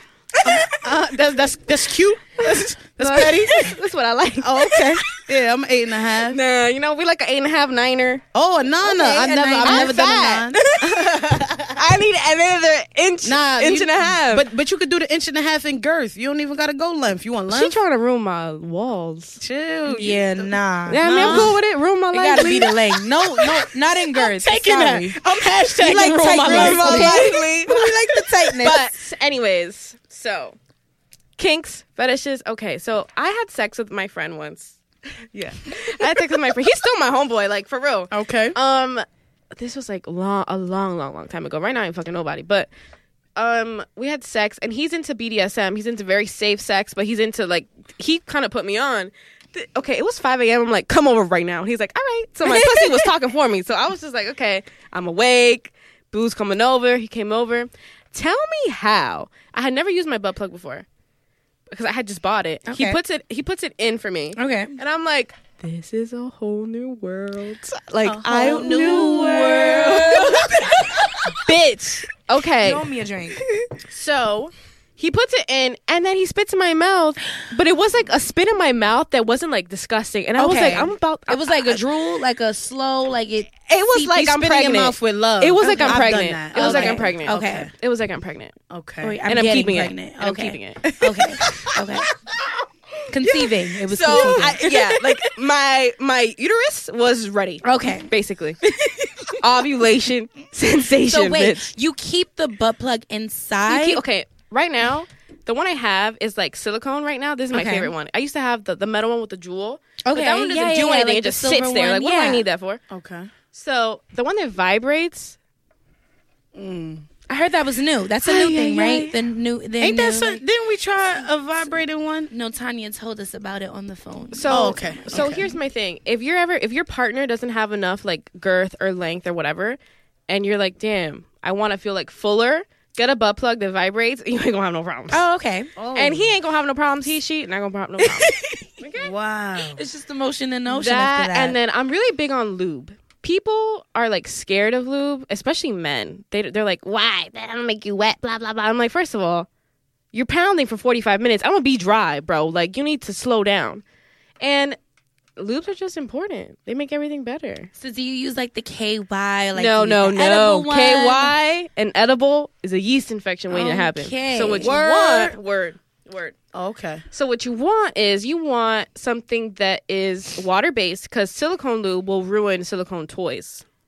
Uh, that's that's that's cute. That's, that's petty. That's what I like. Oh, okay. Yeah, I'm an eight and a half. Nah, you know we like an eight and a half niner. Oh, a nana. Okay, I a never, I've nine. never done a I'm nine. I need another inch, Nah, inch you- and a half. But but you could do the inch and a half in girth. You don't even gotta go length. You want she length? trying to ruin my walls. Chill. yeah, nah. Yeah, I mean, I'm Nah. cool with it. Ruin my It life. gotta be Lee. the length. No, no, not in girth. Taking that. Sorry. I'm hashtagging You like ruin my life. tight Ruin my Lee. life, Lee. We like the tightness. But anyways, so kinks, fetishes. Okay, so I had sex with my friend once. Yeah. I had sex with my friend. He's still my homeboy, like for real. Okay. Um, this was like long, a long, long, long time ago. Right now, I ain't fucking nobody. But um, we had sex, and he's into BDSM. He's into very safe sex, but he's into like he kind of put me on. Th- Okay, it was 5 a.m. I'm like, come over right now. And he's like, all right. So my pussy was talking for me. So I was just like, okay, I'm awake. Boo's coming over. He came over. Tell me how. I had never used my butt plug before because I had just bought it. He Okay. puts it. He puts it in for me. okay. And I'm like, this is a whole new world. Like A I whole new world. Bitch. Okay. Throw me a drink. So he puts it in and then he spits in my mouth. But it was like a spit in my mouth that wasn't like disgusting. And I was Okay. like, I'm about It was like a drool, like a slow, like it. it was See, like you I'm Spit in your pregnant. mouth with love. It was like I'm I've done pregnant. that. It was like Okay. I'm pregnant. Okay. It was like I'm pregnant. Okay. Wait, Okay. I'm and I'm getting keeping pregnant. it. And I'm okay. keeping it. Okay. Okay. Conceiving. It was So conceiving. I, yeah, like my my uterus was ready. okay. Basically. Ovulation sensation. So wait, bitch. you keep the butt plug You inside? keep- okay, right now, the one I have is like silicone right now. This is my Okay. favorite one. I used to have the, the metal one with the jewel. But Okay, that one doesn't yeah, do yeah, yeah, anything. like it the just sits silver one, there. Like, what do yeah. I need that for? Okay. So, the one that vibrates, I heard that was new. That's a new Ay, thing, ay, right? ay. The new. The Ain't new, that so? like- Didn't we try a vibrating one? no, Tanya told us about it on the phone. So Oh, okay. So Okay. here's my thing: if you're ever if your partner doesn't have enough like girth or length or whatever, and you're like, damn, I want to feel like fuller, get a butt plug that vibrates. You ain't gonna have no problems. Oh, okay. And he ain't gonna have no problems. He she not gonna have no problems. Wow. It's just emotion and ocean that, after that. and then I'm really big on lube. People are like scared of lube, especially men. They they're like, why? That'll make you wet. Blah blah blah. I'm like, first of all, you're pounding for 45 minutes. I'm gonna be dry, bro. Like you need to slow down. And lubes are just important. They make everything better. so do you use like the KY? Like do no you no use the edible no. one? KY and edible is a yeast infection waiting to Okay. happen. So what you Word. want? Word word. Okay. So what you want is you want something that is water based because silicone lube will ruin silicone toys.